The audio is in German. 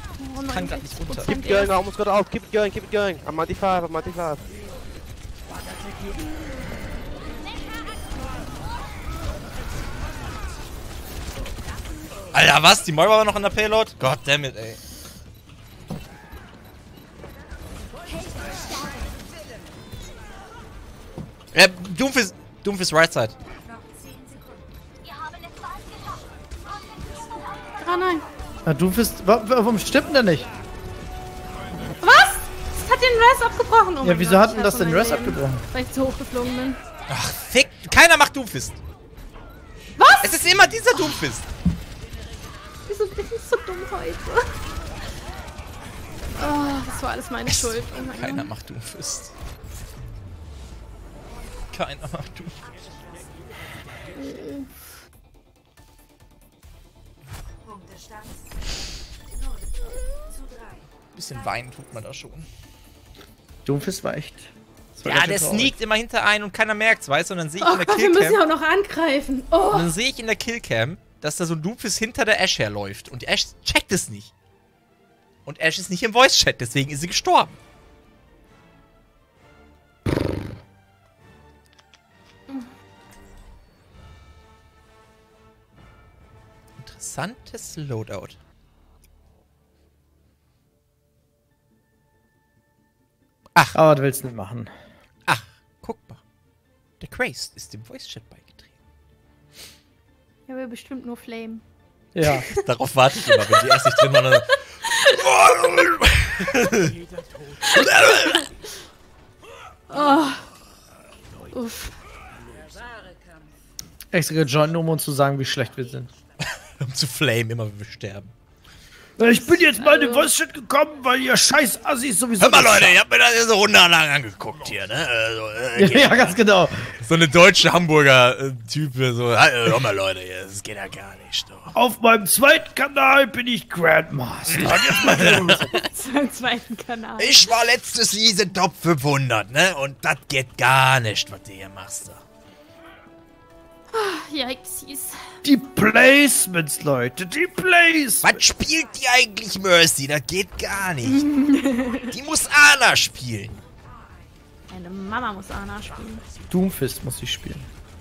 Oh, Kann grad nicht runter. Keep it going. I almost got it out. Keep it going. Keep it going. I'm 95. I'm 95. Alter, was? Die Moira war noch in der Payload? God damn it, ey. Ja, Doomfist, Doomfist right side. Ah, nein. Na, Doomfist, wa- wa- warum stimmt denn der nicht? Was? Das hat den Res abgebrochen. Oh Ja, wieso Gott, hat denn das den mein Res Leben. abgebrochen? Weil ich zu hoch geflogen bin. Ach, fick. Keiner macht Doomfist. Was? Es ist immer dieser Doomfist. Bin so dumm heute? Oh, das war alles meine Schuld. Oh mein Keiner Gott. macht Doomfist. Keiner macht Doomfist. Punktestand 0 zu 3. Bisschen weinen tut man da schon. Doomfist war echt. das war Ja, der traurig. sneakt immer hinter ein und keiner merkt's, weißt du? Und dann sehe ich Oh in der Gott, wir müssen Killcam. ja auch noch angreifen. Oh. Und dann sehe ich in der Killcam, dass da so ein Doomfist hinter der Ash herläuft. Und Ash checkt es nicht. Und Ash ist nicht im Voice-Chat, deswegen ist sie gestorben. Interessantes Loadout. Aber was willst du denn machen? Ach, guck mal. Crazed ist dem Voice Chat beigetreten. Ja, aber bestimmt nur Flame. Ja. Darauf warte ich immer, wenn die erst nicht drin waren. Dann Jeder Tod Oh. Uff. Extra gejoint, um uns zu sagen, wie schlecht wir sind. um zu flame, immer wenn wir sterben. Ich bin jetzt mal in den Voice Chat gekommen, weil ihr scheiß Assis sowieso. Hör mal, Leute, ich hab mir das jetzt eine Runde lang angeguckt hier, ne? Also, äh, schafft. Ja, ganz genau. So eine deutsche Hamburger äh, so, äh, hör mal, Leute, das geht ja gar nicht. Doch. Auf meinem zweiten Kanal bin ich Grandmaster. Zweiten Kanal. Ich war letzte Season Top 500, ne? Und das geht gar nicht, was du hier machst. Yikesies. Die Placements, Leute, die Placements. Was spielt die eigentlich Mercy? Das geht gar nicht. die muss Ana spielen. Meine Mama muss Anna spielen. Doomfist muss ich spielen.